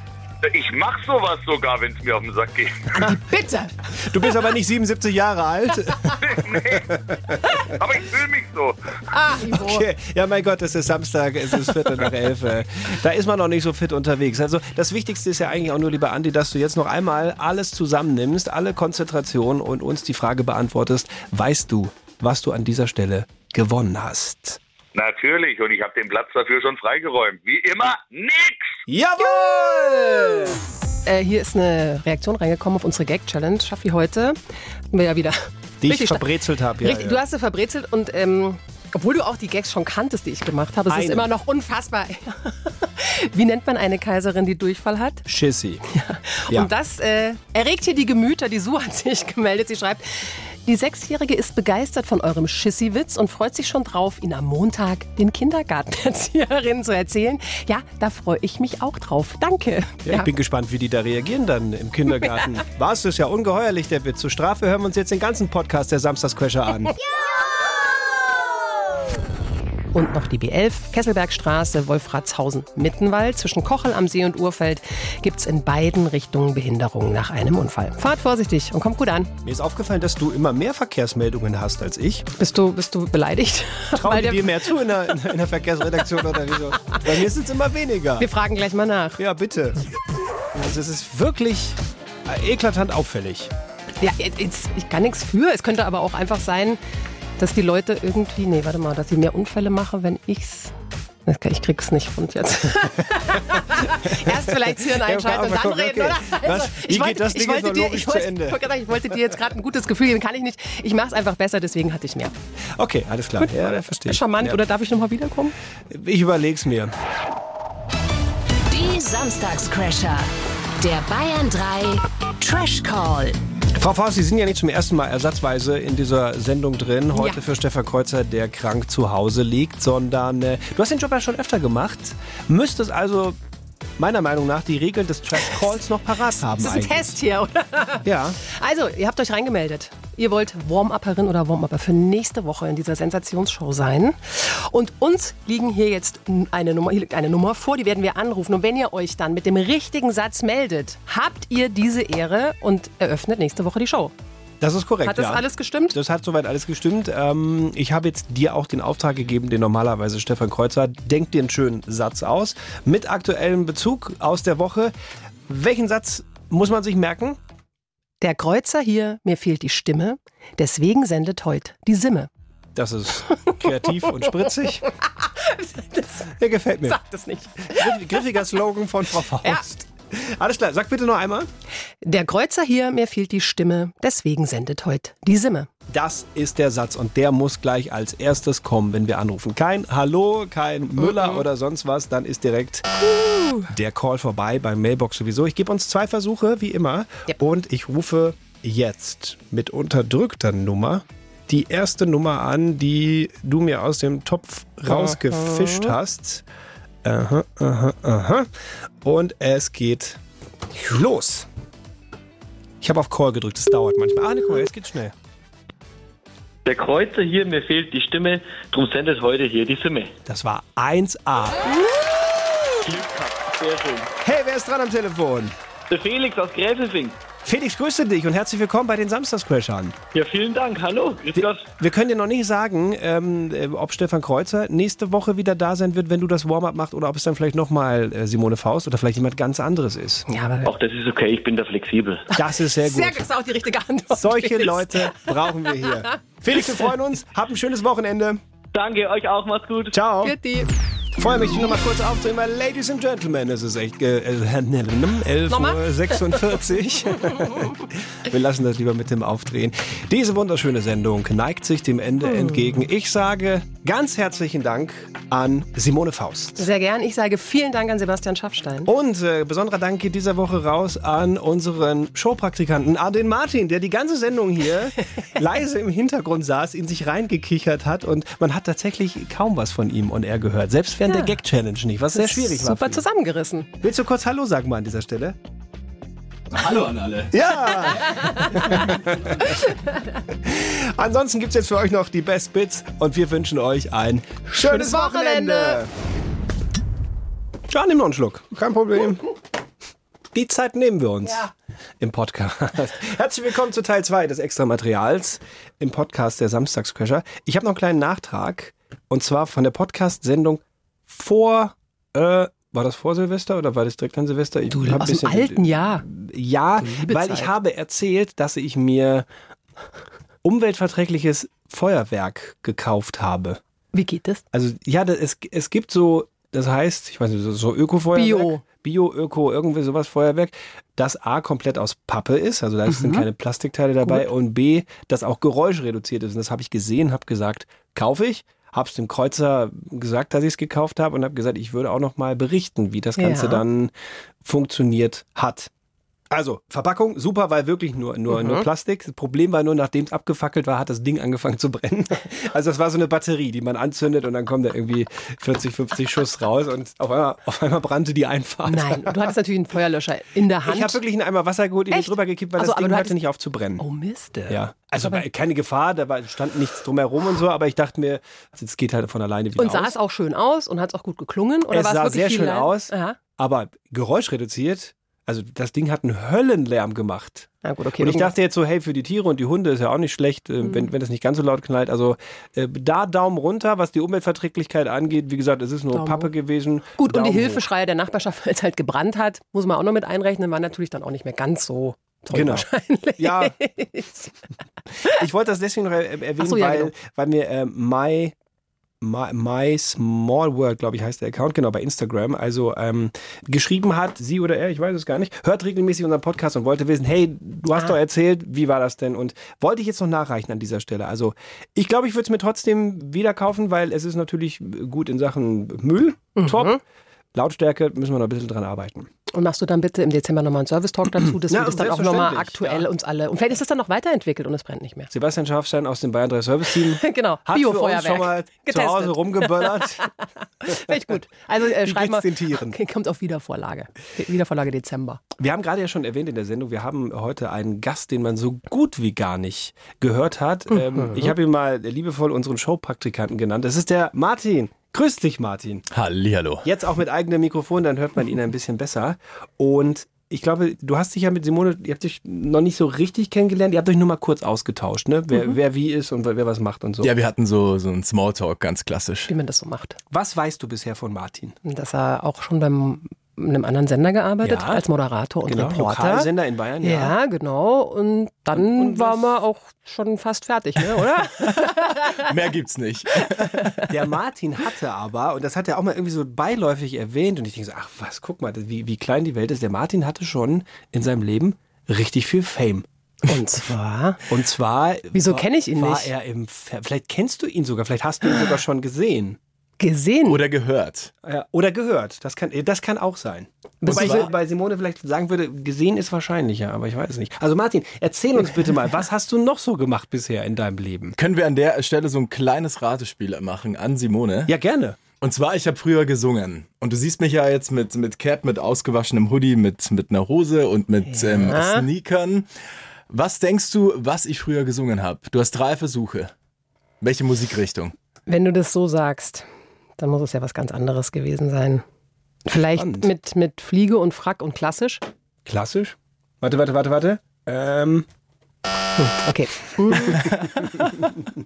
Ich mach sowas sogar, wenn es mir auf den Sack geht. Bitte! Du bist aber nicht 77 Jahre alt. Aber ich fühle mich so. Okay, ja, mein Gott, es ist Samstag, es ist Viertel nach elf. äh. Da ist man noch nicht so fit unterwegs. Also, das Wichtigste ist ja eigentlich auch nur, lieber Andi, dass du jetzt noch einmal alles zusammennimmst, alle Konzentration und uns die Frage beantwortest: Weißt du, was du an dieser Stelle gewonnen hast? Natürlich, und ich habe den Platz dafür schon freigeräumt. Wie immer, nix! Jawohl! Äh, hier ist eine Reaktion reingekommen auf unsere Gag-Challenge. Schaffi heute. Hatten Wir ja wieder. Die ich Richtig stark. verbrezelt habe. Ja, Richtig, ja. du hast sie verbrezelt und ähm, obwohl du auch die Gags schon kanntest, die ich gemacht habe, es ist Eine. immer noch unfassbar. Wie nennt man eine Kaiserin, die Durchfall hat? Schissi. Ja. Und das äh, erregt hier die Gemüter. Die Su hat sich gemeldet. Sie schreibt, die Sechsjährige ist begeistert von eurem Schissi-Witz und freut sich schon drauf, ihn am Montag den Kindergartenerzieherinnen zu erzählen. Ja, da freue ich mich auch drauf. Danke. Ja, Ich bin gespannt, wie die da reagieren dann im Kindergarten. Was ist ja ungeheuerlich, der Witz. Zur Strafe hören wir uns jetzt den ganzen Podcast der Samstagsquescher an. Und noch die B11, Kesselbergstraße, Wolfratshausen, Mittenwald. Zwischen Kochel am See und Urfeld gibt es in beiden Richtungen Behinderungen nach einem Unfall. Fahrt vorsichtig und kommt gut an. Mir ist aufgefallen, dass du immer mehr Verkehrsmeldungen hast als ich. Bist du, bist du beleidigt? Trauen die dir mehr zu in der, in der- in der Verkehrsredaktion oder wieso? Bei mir sind es immer weniger. Wir fragen gleich mal nach. Ja, bitte. Also es ist wirklich äh, eklatant auffällig. Ja, jetzt, ich kann nichts für. Es könnte aber auch einfach sein, dass die Leute irgendwie. Nee, warte mal, dass ich mehr Unfälle mache, wenn ich's. Ich krieg's nicht rund jetzt. Erst vielleicht Hirn einschalten und dann reden, oder? Was? Also, Wie geht das Ding jetzt noch dir- logisch ich wollte, zu Ende? Ich wollte, gerade sagen, ich wollte dir jetzt gerade ein gutes Gefühl geben, kann ich nicht. Ich mach's einfach besser, deswegen hatte ich mehr. Okay, alles klar. Gut. Ja, verstehe ich. Charmant, ja. oder darf ich nochmal wiederkommen? Ich überleg's mir. Die Samstagscrasher. Der Bayern 3 Trash Call. Frau Faust, Sie sind ja nicht zum ersten Mal ersatzweise in dieser Sendung drin. Heute Ja. für Stefan Kreuzer, der krank zu Hause liegt, sondern äh, du hast den Job ja schon öfter gemacht. Müsstest also meiner Meinung nach die Regeln des Trash Calls noch parat haben. Das ist ein eigentlich. Test hier, oder? Ja. Also, ihr habt euch reingemeldet. Ihr wollt Warm-Upperin oder Warm-Upper für nächste Woche in dieser Sensationsshow sein. Und uns liegen hier jetzt eine Nummer, hier liegt eine Nummer vor, die werden wir anrufen. Und wenn ihr euch dann mit dem richtigen Satz meldet, habt ihr diese Ehre und eröffnet nächste Woche die Show. Das ist korrekt. Hat das ja. alles gestimmt? Das hat soweit alles gestimmt. Ähm, ich habe jetzt dir auch den Auftrag gegeben, den normalerweise Stefan Kreuzer denkt dir einen schönen Satz aus mit aktuellem Bezug aus der Woche. Welchen Satz muss man sich merken? Der Kreuzer hier, mir fehlt die Stimme, deswegen sendet heute die Simme. Das ist kreativ und spritzig. Das Der gefällt mir. sagt es nicht. Griff- Griffiger Slogan von Frau Faust. Alles klar, sag bitte noch einmal. Der Kreuzer hier, mir fehlt die Stimme, deswegen sendet heute die Simme. Das ist der Satz und der muss gleich als erstes kommen, wenn wir anrufen. Kein Hallo, kein Müller oder sonst was, dann ist direkt der Call vorbei beim Mailbox sowieso. Ich gebe uns zwei Versuche, wie immer. Und ich rufe jetzt mit unterdrückter Nummer die erste Nummer an, die du mir aus dem Topf rausgefischt Aha. hast. Aha, aha, aha. Und es geht los. Ich habe auf Call gedrückt, das dauert manchmal. Ah, ne, guck mal, jetzt geht's schnell. Der Kreuzer hier, mir fehlt die Stimme, drum sendet heute hier die Stimme. Das war 1A. Sehr schön. Hey, wer ist dran am Telefon? Der Felix aus Gräfelfing. Felix, grüße dich und herzlich willkommen bei den Samstagscrashern. Ja, vielen Dank. Hallo. Grüß Gott. Wir können dir noch nicht sagen, ähm, äh, ob Stefan Kreuzer nächste Woche wieder da sein wird, wenn du das Warm-up machst oder ob es dann vielleicht nochmal äh, Simone Faust oder vielleicht jemand ganz anderes ist. Ja, aber Auch das ist okay, ich bin da flexibel. Das ist sehr gut. Sehr gut, ist auch die richtige Antwort. Solche Felix. Leute brauchen wir hier. Felix, wir freuen uns. Hab ein schönes Wochenende. Danke, euch auch. Macht's gut. Ciao. Vierte. Vorher möchte ich noch mal kurz aufdrehen, weil Ladies and Gentlemen, es ist echt äh, äh, 11.46 Uhr. Wir lassen das lieber mit dem Aufdrehen. Diese wunderschöne Sendung neigt sich dem Ende Hm. entgegen. Ich sage ganz herzlichen Dank an Simone Faust. Sehr gern. Ich sage vielen Dank an Sebastian Schaffstein. Und äh, besonderer Dank geht dieser Woche raus an unseren Showpraktikanten, an den Martin, der die ganze Sendung hier leise im Hintergrund saß, in sich reingekichert hat und man hat tatsächlich kaum was von ihm und er gehört. Selbst während Ja. der Gag-Challenge nicht, was sehr Das ist schwierig war. für super ihn. zusammengerissen. Willst du kurz Hallo sagen mal an dieser Stelle? Hallo an alle. Ja! Ansonsten gibt es jetzt für euch noch die Best Bits und wir wünschen euch ein schönes, Schönes Wochenende. Wochenende. Ja, nimm noch einen Schluck. Kein Problem. Die Zeit nehmen wir uns im Podcast. Herzlich willkommen zu Teil 2 des Extramaterials im Podcast der Samstagsköcher. Ich habe noch einen kleinen Nachtrag und zwar von der Podcast-Sendung vor, äh, war das vor Silvester oder war das direkt an Silvester? Ich Du, hab aus dem bisschen- alten Jahr. Ja, liebe weil Zeit. ich habe erzählt, dass ich mir umweltverträgliches Feuerwerk gekauft habe. Wie geht das? Also ja, das, es, es gibt so, das heißt, ich weiß nicht, so- so Öko-Feuerwerk. Bio. Bio, Öko, irgendwie sowas Feuerwerk, das A komplett aus Pappe ist, also da sind Mhm. keine Plastikteile dabei Gut. und B, das auch geräuschreduziert ist. Und das habe ich gesehen, habe gesagt, kaufe ich, habe es dem Kreuzer gesagt, dass ich es gekauft habe und habe gesagt, ich würde auch noch mal berichten, wie das Ganze Ja. dann funktioniert hat. Also, Verpackung, super, weil wirklich nur, nur, Mhm. nur Plastik. Das Problem war nur, nachdem es abgefackelt war, hat das Ding angefangen zu brennen. Also, das war so eine Batterie, die man anzündet und dann kommen da irgendwie 40, 50 Schuss raus und auf einmal, auf einmal brannte die einfach. Nein, du hattest natürlich einen Feuerlöscher in der Hand. Ich habe wirklich einen Eimer Wasser geholt, ihn Echt? drüber gekippt, weil Also, das aber Ding du hörte hattest- nicht auf zu brennen. Oh Mist. Ja, also bei- keine Gefahr, da war, stand nichts drumherum und so, aber ich dachte mir, es geht halt von alleine wieder Und aus. sah es auch schön aus und hat es auch gut geklungen? Oder es war es sah wirklich sehr viel schön Leid? aus, Aha. aber geräuschreduziert. Also das Ding hat einen Höllenlärm gemacht. Na gut, okay, und Mhm. ich irgendwas- dachte jetzt so, hey, für die Tiere und die Hunde ist ja auch nicht schlecht, äh, wenn, wenn das nicht ganz so laut knallt. Also äh, da Daumen runter, was die Umweltverträglichkeit angeht. Wie gesagt, es ist nur Daumen Pappe hoch. gewesen. Gut, und die Daumen hoch. Hilfeschreie der Nachbarschaft, weil es halt gebrannt hat, muss man auch noch mit einrechnen, war natürlich dann auch nicht mehr ganz so toll Genau. wahrscheinlich. Ja. Ich wollte das deswegen noch er- erwähnen, Ach so, ja, weil, genau. weil mir äh, My, My, My Small World, glaube ich, heißt der Account, genau, bei Instagram, also ähm, geschrieben hat, sie oder er, ich weiß es gar nicht, hört regelmäßig unseren Podcast und wollte wissen, hey, du hast Ah. doch erzählt, wie war das denn? Und wollte ich jetzt noch nachreichen an dieser Stelle. Also ich glaube, ich würde es mir trotzdem wieder kaufen, weil es ist natürlich gut in Sachen Müll, Mhm. top. Lautstärke müssen wir noch ein bisschen dran arbeiten. Und machst du dann bitte im Dezember nochmal einen Service-Talk dazu, dass Na, wir das dann auch nochmal selbstverständlich, aktuell uns alle. Und vielleicht ist das dann noch weiterentwickelt und es brennt nicht mehr. Sebastian Schafstein aus dem Bayern 3 Service Team genau, hat für uns schon mal Biofeuerwerk. zu Getestet. Hause rumgeböllert. Echt gut. Also äh, Wie schreib geht's mal. den Tieren? Okay, kommt auf Wiedervorlage. Wiedervorlage Dezember. Wir haben gerade ja schon erwähnt in der Sendung, wir haben heute einen Gast, den man so gut wie gar nicht gehört hat. Ähm, ich habe ihn mal liebevoll unseren Showpraktikanten genannt. Das ist der Martin. Grüß dich, Martin. Hallihallo. Jetzt auch mit eigenem Mikrofon, dann hört man ihn ein bisschen besser. Und ich glaube, du hast dich ja mit Simone, ihr habt euch noch nicht so richtig kennengelernt, ihr habt euch nur mal kurz ausgetauscht, ne? Wer, Mhm. wer wie ist und wer was macht und so. Ja, wir hatten so, so einen Smalltalk, ganz klassisch. Wie man das so macht. was weißt du bisher von Martin? Dass er auch schon beim einem anderen Sender gearbeitet Ja. hat, als Moderator und Genau, Reporter. Lokalsender in Bayern, ja. Ja, genau. Und dann waren wir auch schon fast fertig, ne, oder? Mehr gibt's nicht. Der Martin hatte aber, und das hat er auch mal irgendwie so beiläufig erwähnt, und ich denke so, ach was, guck mal, wie, wie klein die Welt ist. Der Martin hatte schon in seinem Leben richtig viel Fame. Und zwar? Und zwar. Wieso war- kenn ich ihn war nicht? Er im, Fer- vielleicht kennst du ihn sogar, vielleicht hast du ihn sogar schon gesehen. Gesehen? Oder gehört. Ja, oder gehört. Das kann, äh, das kann auch sein. Das Wobei ich war- bei Simone vielleicht sagen würde, gesehen ist wahrscheinlicher, aber ich weiß es nicht. Also Martin, erzähl uns bitte mal, was hast du noch so gemacht bisher in deinem Leben? Können wir an der Stelle so ein kleines Ratespiel machen an Simone? Ja, gerne. Und zwar, ich habe früher gesungen. Und du siehst mich ja jetzt mit, mit Cap, mit ausgewaschenem Hoodie, mit, mit einer Hose und mit ähm, Sneakern. Was denkst du, was ich früher gesungen habe? Du hast drei Versuche. Welche Musikrichtung? Wenn du das so sagst, dann muss es ja was ganz anderes gewesen sein. Vielleicht Spannend. mit, mit Fliege und Frack und klassisch. Klassisch? Warte, warte, warte, warte. Ähm. Okay.